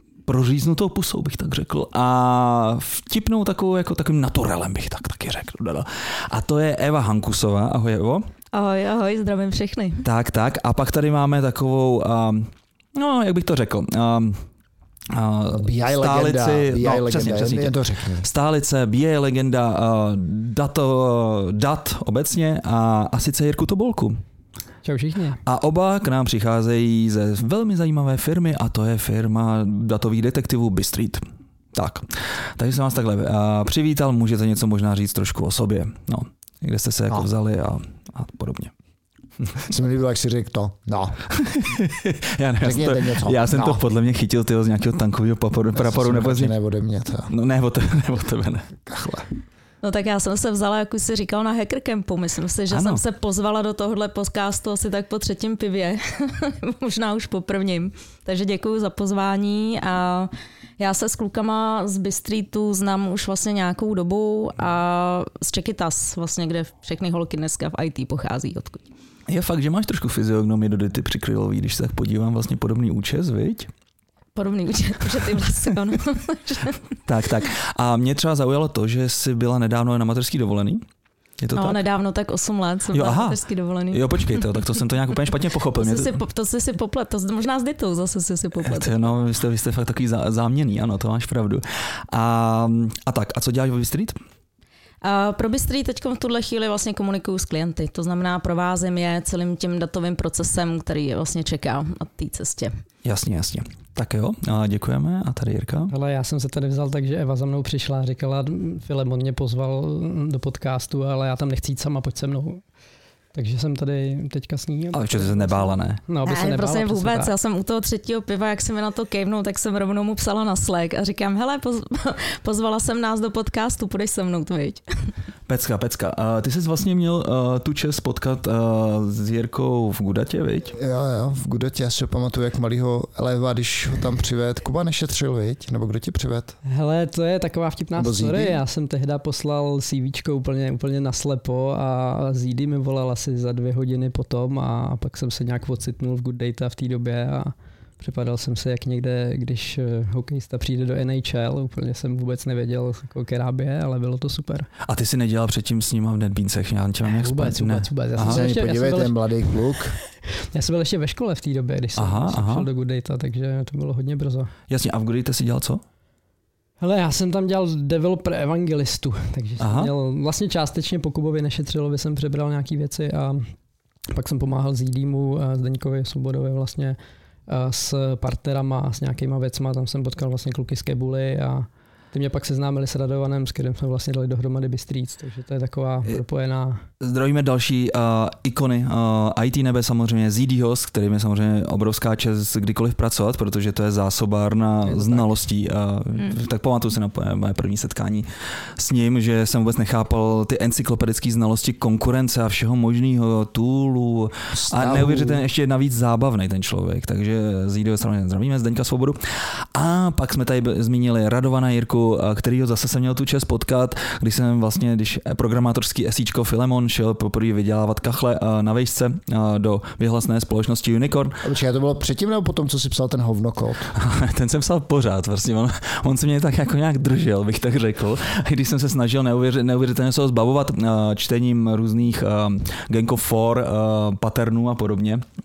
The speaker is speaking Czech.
proříznutou pusou, bych tak řekl, a vtipnou takovou, jako takovým naturelem, bych tak taky řekl. A to je Eva Hankusová. Ahoj, Evo. Ahoj, ahoj, zdravím všechny. Tak, tak. A pak tady máme takovou, um, no, jak bych to řekl, um, uh, BI legenda, BI no, legenda, přesně, to. Stálice, BI legenda, uh, dato, dat obecně a, a sice Jirku Tobolku. Čau všichni. A oba k nám přicházejí ze velmi zajímavé firmy a to je firma datových detektivů Bistreet. Tak, takže jsem vás takhle uh, přivítal, můžete něco možná říct trošku o sobě, no, kde jste se jako No. vzali a, a podobně. Se mi líbilo, jak si řekl to. No, Já, ne, já, jsem řekněte to, něco. já jsem no. to podle mě chytil tyho, z nějakého tankového paporu, praporu nebo z z... Ne ode mě, to. No ne, o tebe, ne, o tebe ne. Kachle. No tak já jsem se vzala, jak už jsi říkal, na Hacker Campu. Myslím si, že Ano. jsem se pozvala do tohohle podcastu asi tak po třetím pivě, možná už po prvním. Takže děkuji za pozvání a já se s klukama z Bistreetu znám už vlastně nějakou dobu a z Čekytas, vlastně, kde všechny holky dneska v IT pochází odkud. Je fakt, že máš trošku fyziognomii do Dity přikrylový, když se tak podívám, vlastně podobný účes, viď? Podobný účet, že ty vlasy, ano. Tak, tak. A mě třeba zaujalo to, že jsi byla nedávno na mateřský dovolený. Je to No, tak? nedávno tak 8 let jsem Jo, aha. dovolený. Jo, počkejte, tak to jsem to nějak úplně špatně pochopil. To jsi, si, po- to jsi si poplet, to jsi- možná s Ditou zase jsi si poplet. to, no, vy jste, vy jste fakt takový zá, záměný, ano, to máš pravdu. A, a tak, a co děláš ve Street? A pro Bystry teď v tuhle chvíli vlastně komunikuju s klienty, to znamená provázím je celým tím datovým procesem, který je vlastně čeká na té cestě. Jasně, jasně. Tak jo, a děkujeme. A tady Jirka. Ale já jsem se tady vzal tak, že Eva za mnou přišla a říkala, Filemon mě pozval do podcastu, ale já tam nechci jít sama, pojď se mnou. Takže jsem tady teďka s ní. Ale ještě se nebála, ne? No, aby se Ne, nebála, prostě přesně vůbec, tak. já jsem u toho třetího piva, jak si mi na to kejvnul, tak jsem rovnou mu psala na Slack a říkám, hele, poz, pozvala jsem nás do podcastu, půjdeš se mnou, viď? Pecka, pecka. A ty jsi vlastně měl uh, tu čest potkat uh, s Jirkou v Gudatě, viď? Jo, jo, v Gudotě, já si pamatuju, jak malýho Eleva, když ho tam přived. Kuba nešetřil, viď? Nebo kdo ti přived? Hele, to je taková vtipná Nebo story. Zídy? Já jsem tehda poslal CVčko úplně, úplně naslepo a Zídy mi volal asi za dvě hodiny potom a pak jsem se nějak ocitnul v Good Data v té době a připadal jsem se jak někde, když eh, hokejista přijde do NHL, úplně jsem vůbec nevěděl, jako která by je, ale bylo to super. A ty si nedělal předtím s ním v NetBeansech, já tě mám nějak Vůbec, vůbec, vůbec. Já Aha. jsem, ještě, já, jsem podívej, ten mladý kluk. já jsem byl ještě ve škole v té době, když jsem, Aha, jsem aha. šel do Good Data, takže to bylo hodně brzo. Jasně, a v Gudate si dělal co? Hele, já jsem tam dělal developer evangelistu, takže Aha. jsem měl vlastně částečně po Kubovi Nešetřilovi jsem přebral nějaké věci a pak jsem pomáhal Zídýmu, a Zdeňkovi Svobodovi vlastně a s partnerama a s nějakýma věcma, tam jsem potkal vlastně kluky z Kebuly a ty mě pak seznámili s Radovanem, s kterým jsme vlastně dali dohromady Bystříc, takže to je taková Je- propojená Zdravíme další uh, ikony uh, IT nebe samozřejmě ZD Host, kterým je samozřejmě obrovská čest kdykoliv pracovat, protože to je zásobárna Je znalostí. Uh, Hmm. Tak pamatuju si na moje- první setkání s ním, že jsem vůbec nechápal ty encyklopedické znalosti konkurence a všeho možného, toolů a neuvěřitelně ještě navíc zábavný ten člověk, takže ZD Host samozřejmě zdravíme, Zdeňka Svobodu. A pak jsme tady zmínili Radovana Jirku, kterýho zase jsem měl tu čest potkat, když jsem vlastně, když programátorský esíčko Filemon on šel poprvé vydělávat kachle na vejšce do vyhlasné společnosti Unicorn. Počkej, to bylo předtím nebo potom, co si psal ten hovnokód? ten jsem psal pořád, prostě on, on se mě tak jako nějak držel, bych tak řekl. Když jsem se snažil neuvěřit, neuvěřitelně se ho zbavovat čtením různých Gang of Four patternů a podobně,